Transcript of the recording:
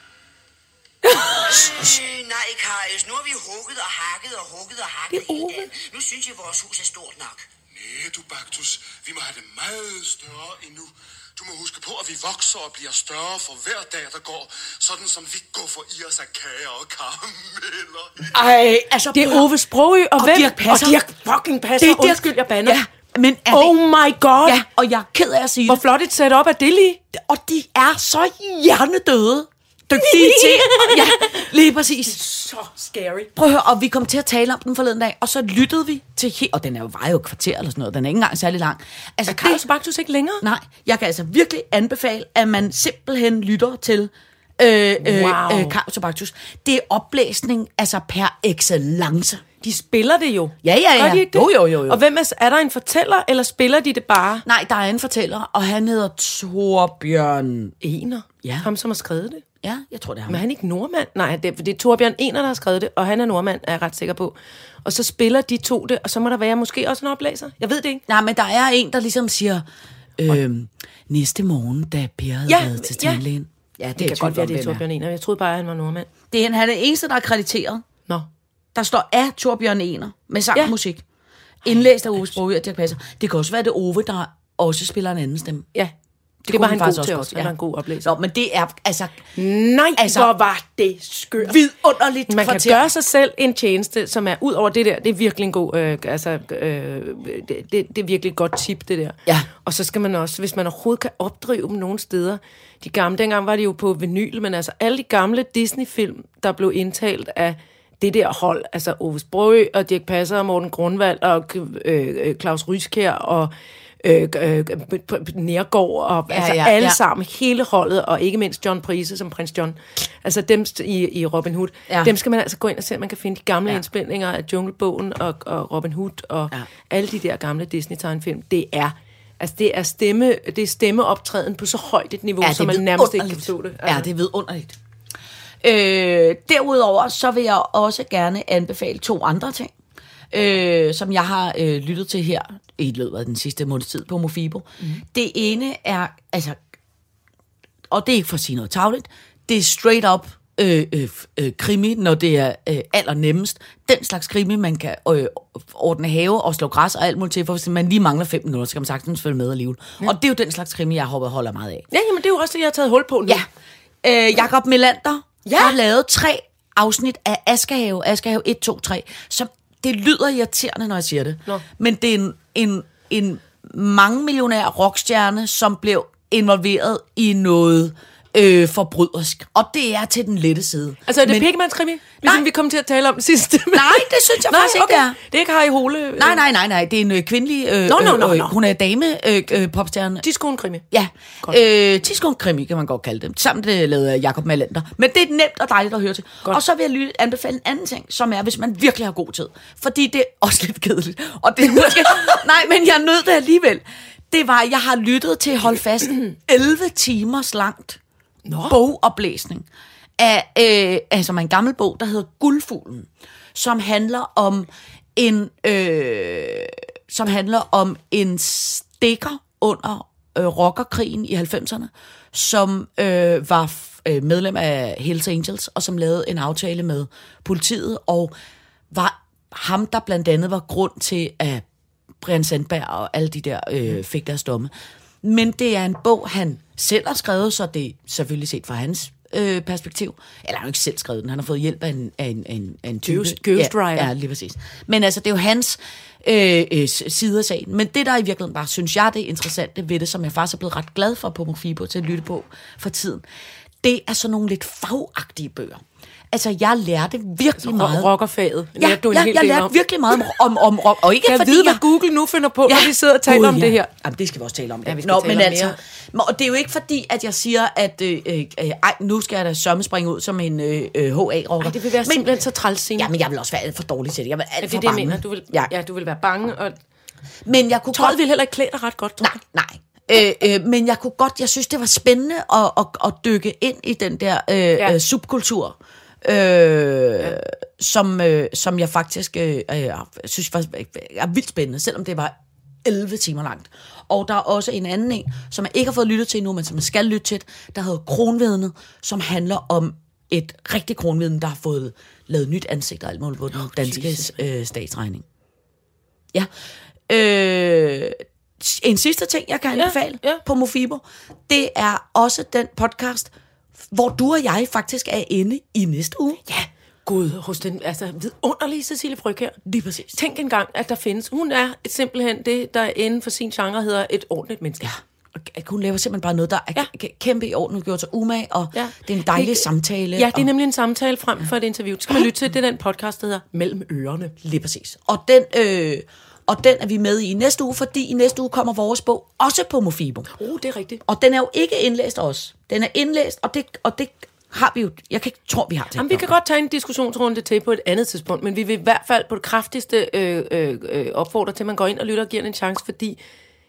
Karius. Nu har vi hugget og hakket og hugget og hakket Det er hele Ove. dagen. Nu synes jeg, vores hus er stort nok. Næh, du Baktus, vi må have det meget større endnu. Du må huske på, at vi vokser og bliver større for hver dag, der går. Sådan som vi går for i os af kager og karameller. Ej, altså... Det er Ove Sprogø og, Og hvem? Dirch Passer. Og Dirk fucking Passer. Det er Dirch- Undskyld, jeg bander. Ja, men er oh det... my god. Ja, og jeg er ked af at sige Hvor det. flot et setup er det lige. Og de er så hjernedøde dygtige til. Ja, lige præcis. Så scary. Prøv at høre, og vi kom til at tale om den forleden dag, og så lyttede vi til helt... Og den er jo var jo et kvarter eller sådan noget, den er ikke engang særlig lang. Altså, Er Karius og Baktus ikke længere? Nej, jeg kan altså virkelig anbefale, at man simpelthen lytter til øh, øh, Wow. øh, Carl Tobactus. Det er oplæsning, altså per excellence. De spiller det jo. Ja, ja, ja. Gør de ikke det? Jo, jo, jo, jo. Og hvem er, er der en fortæller, eller spiller de det bare? Nej, der er en fortæller, og han hedder Torbjørn... Ener. Ja. Ham, som har skrevet det. Ja, jeg tror, det er ham. Men er han ikke nordmand? Nej, det, er- det er Torbjørn Ener, der har skrevet det, og han er nordmand, er jeg ret sikker på. Og så spiller de to det, og så må der være måske også en oplæser. Jeg ved det ikke. Nej, men der er en, der ligesom siger, øhm, næste morgen, da Per havde Ja, været til ja. tandlægen. Ja, det, Det kan godt være, det er Torbjørn. Torbjørn Ener. Jeg troede bare, han var nordmand. Det er, han- han er den eneste, der er krediteret. Nå. Der står af Torbjørn Ener med sang Ja. og musik. Indlæst af Ove Sprogø og Dirk Passer. Det kan også være, det er Ove, der også spiller en anden stemme. Ja. Det, kunne det var han han faktisk god til også også. godt, Han ja. var en god oplæser. Nå, men det er altså Nej, Altså, hvor var det skørt. vidunderligt Man kan kvarter. gøre sig selv en tjeneste, som er ud over det der. Det er virkelig en god, øh, altså, øh, det, det, det er virkelig et godt tip, det der. Ja. Og så skal man også, hvis man overhovedet kan opdrive dem nogle steder. De gamle, dengang var de jo på vinyl, men altså alle de gamle Disney-film, der blev indtalt af det der hold, altså Ove Sprogø og Dirk Passer og Morten Grundvald og øh, øh, Claus Ryskjær og øh, øh, Nergård og Ja, altså ja, alle ja. sammen, hele holdet, og ikke mindst John Price som prins John. Altså dem st- i, i Robin Hood. Ja. Ja. Dem skal man altså gå ind og se, om man kan finde de gamle Ja. ja. indspilninger af Junglebogen og, og Robin Hood og Ja. ja. alle de der gamle Disney-tegnfilm. Det er Altså, det er, stemme, det er stemmeoptræden på så højt et niveau, ja, så man nærmest ikke kan forstå det. Altså. Ja, det er vidunderligt. Øh, derudover, så vil jeg også gerne anbefale to andre ting. øh, som jeg har øh, lyttet til her i løbet af den sidste måneds tid på Mofibo. Mm. Mhm. Det ene er, altså, og det er ikke for at sige noget tavligt, det er straight up øh, øh, f- øh, krimi, når det er øh, allernemmest. Den slags krimi, man kan øh, ordne have og slå græs og alt muligt til, for hvis man lige mangler fem minutter, så kan man sagtens følge med alligevel. Ja. Og det er jo den slags krimi, jeg hopper- holder meget af. Ja, jamen det er jo også det, jeg har taget hul på nu. Ja. Øh, Jakob Melander ja. Ja. har lavet tre afsnit af Askehave, Askehave 1, 2, 3, som det lyder irriterende, når jeg siger det. Nå. Men det er en, en, en mange millionær rockstjerne, som blev involveret i noget øh, forbrydersk. Og det er til den lette side. Altså, er det Men- pigmandskrimi? Ligesom Nej. vi kom til at tale om sidst. Nej, det synes jeg faktisk ikke, det er. Det er ikke Harry Hole. øh, Nej, nej, nej, nej. Det er en øh, kvindelig... Øh, Nå, nå, nå, øh, nå. Hun er dame, øh, øh, popstjerne. De skulle en krimi. Ja, øh, Tiskon Krimi kan man godt kalde dem. Samt det lavede af Jacob Malander. Men det er nemt og dejligt at høre til. Godt. Og så vil jeg lytte, anbefale en anden ting, som er, hvis man virkelig har god tid. Fordi det er også lidt kedeligt. Og det er måske... Nej, men jeg nød det alligevel. Det var, jeg har lyttet til Hold Fast 11 timers langt Nå. bogoplæsning af øh, altså en gammel bog, der hedder Guldfuglen, som handler om en øh, som handler om en stikker under øh, rockerkrigen i 90'erne, som øh, var f- øh, medlem af Hells Angels, og som lavede en aftale med politiet, og var ham, der blandt andet var grund til, at Brian Sandberg og alle de der øh, fik deres domme. Men det er en bog, han selv har skrevet, så det er selvfølgelig set fra hans øh, perspektiv. Eller han har jo ikke selv skrevet den, han har fået hjælp af en, af en, af en, af en type. Ghost- ghostwriter. Ja, ja, lige præcis. Men altså, det er jo hans øh, øh, s- side af sagen. Men det, der i virkeligheden bare, synes jeg, det interessante ved det, som jeg faktisk er blevet ret glad for på Mofibo til at lytte på for tiden, det er sådan nogle lidt fagagtige bøger. Altså, jeg lærte virkelig meget. Rockerfaget. Ja, Lærte Altså, du en ja hel jeg del lærte om. virkelig meget om, om, om, om og ikke Kan jeg fordi vide, hvad jeg... Google nu finder på, når vi sidder og taler Gud, om det her? Jamen, det skal vi også tale om. altså, Ja, vi skal tale om mere. Nå, og det er jo ikke fordi, at jeg siger, at øh, øh, øh, ej, nu skal jeg da sørme springe ud som en øh, øh, HA-rocker. Ej, det vil være men, simpelthen så træls scene. Ja, men jeg vil også være alt for dårlig til det. Jeg vil alt Er for det det, jeg bange. mener? Du vil, ja. ja. ja, du vil være bange. Og Men jeg kunne tøjet godt... vil heller ikke klæde dig ret godt, tror Nej, nej. Øh, øh, men jeg kunne godt, jeg synes, det var spændende at, at, at dykke ind i den der øh, ja. Ja. øh, subkultur, øh, ja. som, øh, som jeg faktisk øh, øh, synes var, er vildt spændende, selvom det var 11 timer langt. Og der er også en anden en, som jeg ikke har fået lyttet til endnu, men som jeg skal lytte til, der hedder Kronvidnet, som handler om et rigtigt kronvidne, der har fået lavet nyt ansigt og alt muligt på den danske Jesus. øh, statsregning. Ja. Øh, en sidste ting, jeg kan anbefale ja, ja. ja. på Mofibo, det er også den podcast, hvor du og jeg faktisk er inde i næste uge. Ja, gud, hos den altså, vidunderlige Cecilie Fryg her. Lige præcis. Tænk engang, at der findes. Hun er et, simpelthen det, der inden for sin genre hedder et ordentligt menneske. Ja. Og at hun laver simpelthen bare noget, der er ja. kæmpe i orden, hun gjort sig umage, og ja. det er en dejlig det, samtale. Ja, det er og, nemlig en samtale frem for et interview. Det skal man lytte til. Det er den podcast, der hedder Mellem Ørerne. lige præcis. Og den, øh, og den er vi med i næste uge, fordi i næste uge kommer vores bog også på Mofibo. Uh, det er rigtigt. Og den er jo ikke indlæst af os. Den er indlæst, og det, og det har vi jo... Jeg kan ikke tro, vi har det. Jamen, vi kan godt tage en diskussionsrunde til på et andet tidspunkt, men vi vil i hvert fald på det kraftigste øh, øh, øh, opfordre til, at man går ind og lytter og giver den en chance, fordi